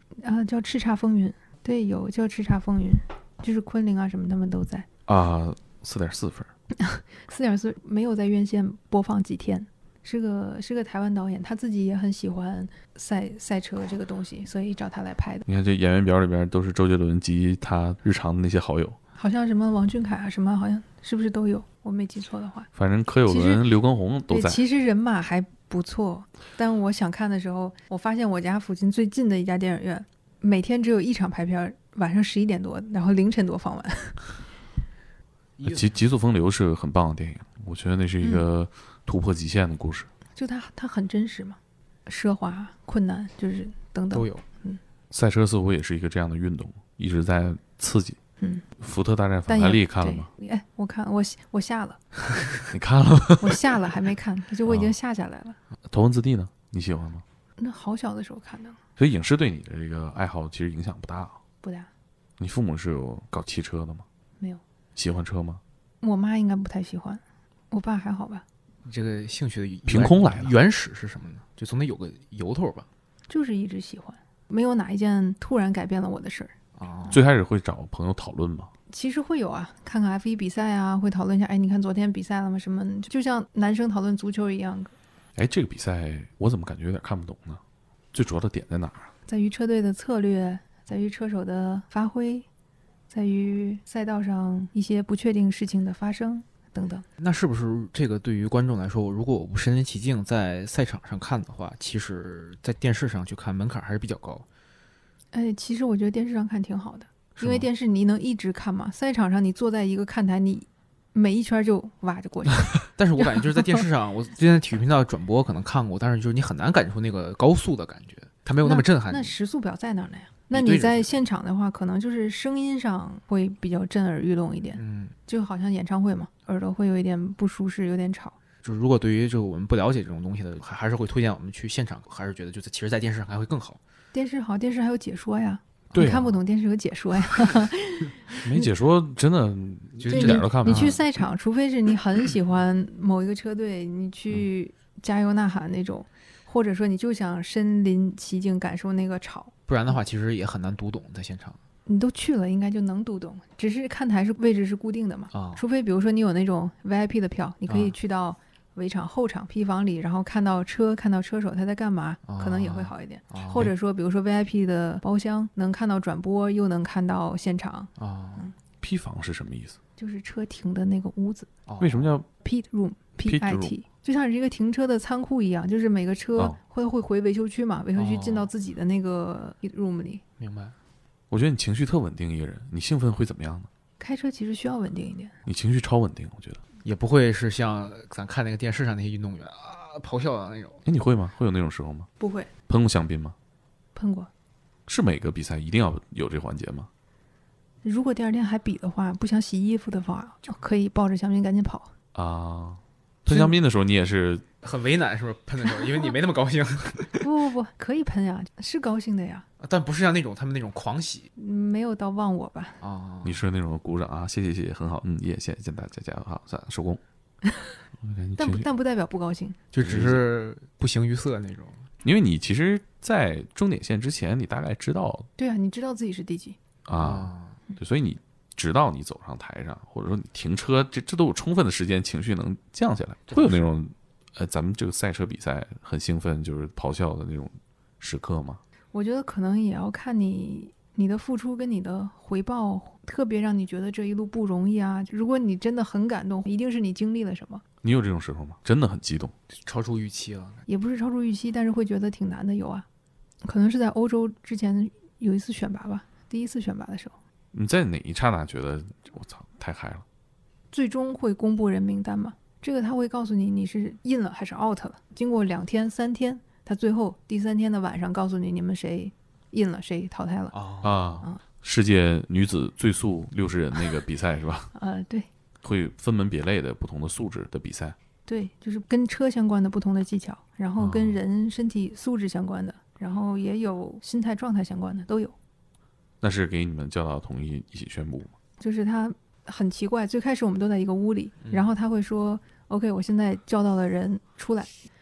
啊叫《叱咤风云》，对，有叫《叱咤风云》，就是昆凌啊什么他们都在。啊？四点四分，四点四没有在院线播放几天，是个是个台湾导演，他自己也很喜欢赛赛车这个东西，所以找他来拍的。你看这演员表里边都是周杰伦及他日常的那些好友，好像什么王俊凯啊，什么好像是不是都有？我没记错的话，反正柯有其实伦、刘畊宏都对，在。其实人马还不错，但我想看的时候，我发现我家附近最近的一家电影院，每天只有一场排片儿，晚上十一点多，然后凌晨多放完。 呃极极速风流是很棒的电影，我觉得那是一嗯个突破极限的故事。就它它很真实嘛，奢华、困难，就是等等都。有。赛车似乎也是一个这样的运动，一直在刺激。嗯，福特大战法但拉也利看了吗？？对哎，我看我我下了，你看了吗？我下了还没看，就我已啊经下下来了。头文字 D 呢？你喜欢吗？那好小的时候看的，所以影视对你的这个爱好其实影响不大啊。不大。你父母是有搞汽车的吗？没有。喜欢车吗？我妈应该不太喜欢，我爸还好吧，你这个兴趣的原凭空来的原始是什么呢？就总得有个由头吧。就是一直喜欢，没有哪一件突然改变了我的事儿。啊，最开始会找朋友讨论吗？其实会有啊，看看 F 一比赛啊，会讨论一下，哎，你看昨天比赛了吗？什么，就像男生讨论足球一样，哎，这个比赛我怎么感觉有点看不懂呢？最主要的点在哪儿啊？在于车队的策略，在于车手的发挥，在于赛道上一些不确定事情的发生等等。那是不是这个对于观众来说，如果我不身临其境在赛场上看的话，其实在电视上去看门槛还是比较高，哎，其实我觉得电视上看挺好的，是因为吗电视你能一直看嘛。赛场上你坐在一个看台，你每一圈就挖着过去。但是我感觉就是在电 视上，我之前体育频道转播可能看过，但是就是你很难感受那个高速的感觉，它没有那么震撼那你。时速表在哪儿呢呀？那对你着在去现场的话，可能就是声音上会比较震耳欲聋一点，嗯，就好像演唱会嘛，耳朵会有一点不舒适，有点吵。就是如果对于就我们不了解这种东西的，还还是会推荐我们去现场，还是觉得就是其实，在电视上还会更好。电视好，电视还有解说呀。对你看啊不懂电视有解说呀，没解说，真的就对一点儿都看不你懂。啊去赛场，除非是你很喜欢某一个车队，你去嗯加油呐喊那种，或者说你就想身临其境感受那个吵，不然的话，其实也很难读懂在现场你都去了，应该就能读懂。只是看台是位置是固定的嘛，啊。除非比如说你有那种 VIP 的票，你可啊以去到围场后场批房里，然后看到车，看到车手他在干嘛，可能也会好一点。啊或者说，比如说 VIP 的包厢，能看到转播，又能看到现场，啊，批房是什么意思？就是车停的那个屋子哦为什么叫 （pit room，P Pit I T），就像是一个停车的仓库一样，就是每个车哦会会回维修区嘛，维修区进哦到自己的那个 pit room 里。明白？我觉得你情绪特稳定，一个人，你兴奋会怎么样呢？开车其实需要稳定一点，你情绪超稳定，我觉得。也不会是像咱看那个电视上那些运动员啊咆哮啊那种。哎，你会吗？会有那种时候吗？不会喷过香槟吗？喷过。是每个比赛一定要有这环节吗？如果第二天还比的话，不想洗衣服的话，就可以抱着香槟赶紧跑。啊，喷香槟的时候你也是很为难，是不是喷的时候？因为你没那么高兴， 不不不， 可以喷呀，是高兴的呀，但不是像那种他们那种狂喜嗯没有到忘我吧？啊你是那种鼓掌啊，谢谢谢谢，很好，嗯，也谢谢大家加油，好，算了，收工。我感觉你但情不绪但不代表不高兴。就只是不形于色那种。因为你其实，在终点线之前，你大概知道对啊，你知道自己是第几？啊，对所以你直到你走上台上，或者说你停车，这这都有充分的时间，情绪能降下来，这会倒有那种呃，咱们这个赛车比赛很兴奋，就是咆哮的那种时刻吗？我觉得可能也要看你你的付出跟你的回报，特别让你觉得这一路不容易啊。如果你真的很感动，一定是你经历了什么，你有这种时候吗？真的很激动，超出预期了。也不是超出预期，但是会觉得挺难的。有啊，可能是在欧洲之前有一次选拔吧，第一次选拔的时候，你在哪一刹那觉得我操太嗨了？最终会公布人名单嘛？这个他会告诉你你是 in 了还是 out 了。经过两天、三天，他最后第三天的晚上告诉你你们谁 in 了，谁淘汰了。啊啊啊！世界女子最速六十人那个比赛是吧？ 呃，对会分门别类的不同的素质的比赛。对，就是跟车相关的不同的技巧，然后哦跟人身体素质相关的，然后也有心态状态相关的都有。那是给你们教导同意一起宣布吗？就是他很奇怪，最开始我们都在一个屋里，嗯然后他会说：“OK，我现在叫到了人出来。”